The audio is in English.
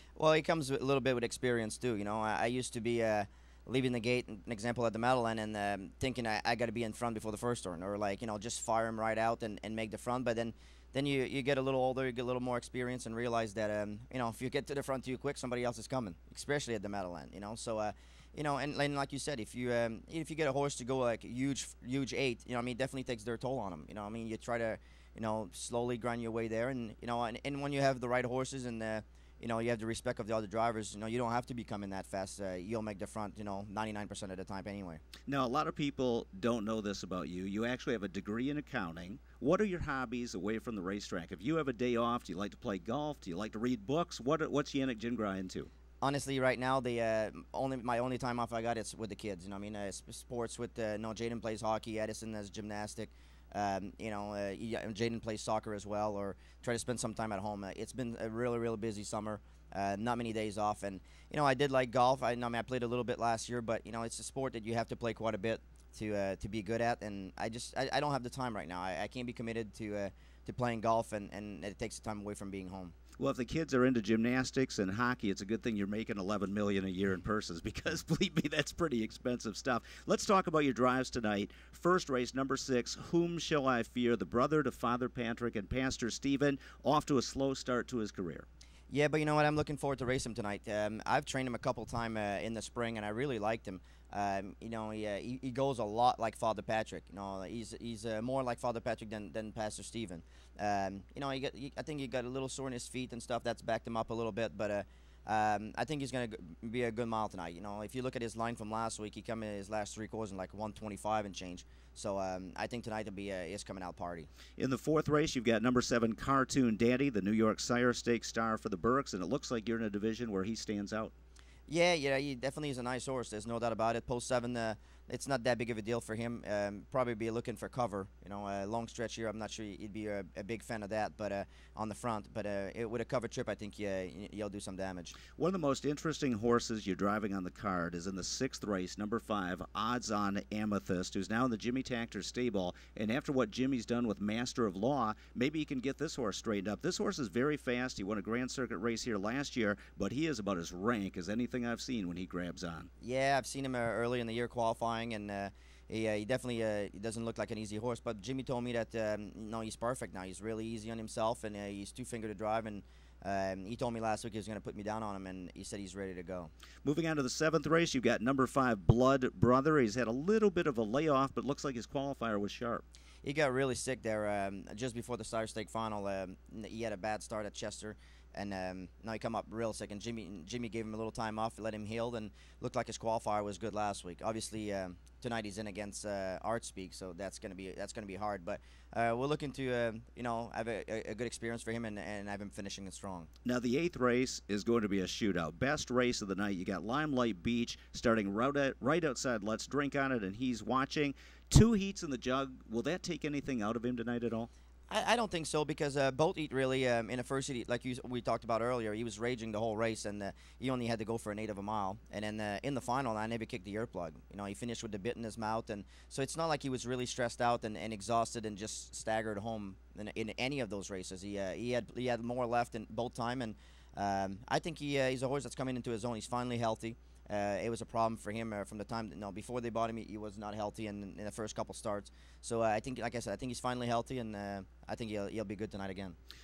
Well, he comes a little bit with experience too. You know, I, I used to be. Uh, leaving the gate, an example at the Meadowlands, and um, thinking I, I got to be in front before the first turn, or like you know just fire him right out and, and make the front. But then then you, you get a little older, you get a little more experience, and realize that um, you know if you get to the front too quick, somebody else is coming, especially at the Meadowlands. You know, so. Uh, you know, and, and, like you said, if you um, if you get a horse to go like huge huge eight, you know, I mean, definitely takes their toll on them. You know, I mean, you try to, you know, slowly grind your way there, and you know, and, and when you have the right horses and the you know, you have the respect of the other drivers. You know, you don't have to be coming that fast. Uh, you'll make the front, you know, 99% of the time anyway. Now, a lot of people don't know this about you. You actually have a degree in accounting. What are your hobbies away from the racetrack? If you have a day off, do you like to play golf? Do you like to read books? What what's Yannick Gingras into? Honestly, right now the uh, only my only time off I got is with the kids. You know, I mean, uh, sports with uh, no Jaden plays hockey, Edison does gymnastic. Um, you know, uh, Jaden plays soccer as well, or try to spend some time at home. Uh, it's been a really, really busy summer. Uh, not many days off, and you know, I did like golf. I, I mean, I played a little bit last year, but you know, it's a sport that you have to play quite a bit to uh, to be good at, and I just I, I, don't have the time right now. I, I can't be committed to uh, to playing golf, and, and it takes the time away from being home. Well, if the kids are into gymnastics and hockey, it's a good thing you're making 11 million a year in purses because believe me, that's pretty expensive stuff. Let's talk about your drives tonight. First race, number six. Whom shall I fear? The brother to Father Patrick and Pastor Stephen, off to a slow start to his career. Yeah, but you know what? I'm looking forward to race him tonight. Um, I've trained him a couple time uh, in the spring, and I really liked him. Um, you know, he, uh, he, he goes a lot like Father Patrick. You know, he's he's uh, more like Father Patrick than, than Pastor Stephen. Um, you know, he got, he, I think he got a little sore in his feet and stuff. That's backed him up a little bit, but. Um, I think he's going to be a good mile tonight. You know, if you look at his line from last week, he come in his last three quarters in like 125 and change. So um, I think tonight will be a his coming out party. In the fourth race, you've got number seven Cartoon Daddy, the New York Sire Stakes star for the Burkes, and it looks like you're in a division where he stands out. Yeah, yeah, he definitely is a nice horse. There's no doubt about it. Post seven, uh, it's not that big of a deal for him. Um, probably be looking for cover. You know, a long stretch here. I'm not sure he'd be a, a big fan of that, but uh, on the front. But uh, it, with a cover trip, I think yeah, you'll do some damage. One of the most interesting horses you're driving on the card is in the sixth race, number five, Odds On Amethyst, who's now in the Jimmy Takter stable. And after what Jimmy's done with Master of Law, maybe he can get this horse straightened up. This horse is very fast. He won a Grand Circuit race here last year, but he is about as rank as anything I've seen when he grabs on. Yeah, I've seen him uh, early in the year qualifying, and uh, he, uh, he definitely uh, he doesn't look like an easy horse. But Jimmy told me that um, no, he's perfect now. He's really easy on himself, and uh, he's two finger to drive. And um, he told me last week he was going to put me down on him, and he said he's ready to go. Moving on to the seventh race, you've got number five Blood Brother. He's had a little bit of a layoff, but looks like his qualifier was sharp. He got really sick there um, just before the Sire Stake final. Um, he had a bad start at Chester and um, now he come up real sick. And Jimmy Jimmy gave him a little time off, let him heal, and looked like his qualifier was good last week. Obviously, um, tonight he's in against uh, Artspeak, so that's gonna be that's gonna be hard. But uh, we're looking to uh, you know have a, a, good experience for him and, and have him finishing it strong. Now the eighth race is going to be a shootout. Best race of the night. You got Limelight Beach starting right, at, right outside. Let's drink on it, and he's watching. Two heats in the jug. Will that take anything out of him tonight at all? I, I don't think so because uh, Bolt Eat really um, in the first heat, like you, we talked about earlier, he was raging the whole race and uh, he only had to go for an eighth of a mile. And then uh, in the final, I never kicked the earplug. You know, he finished with the bit in his mouth, and so it's not like he was really stressed out and, and exhausted and just staggered home in, in any of those races. He uh, he had he had more left in both time, and um, I think he uh, he's a horse that's coming into his own. He's finally healthy. Uh, it was a problem for him uh, from the time that, no before they bought him he, he was not healthy in, in the first couple starts so uh, I think like I said I think he's finally healthy and uh, I think he'll, he'll be good tonight again.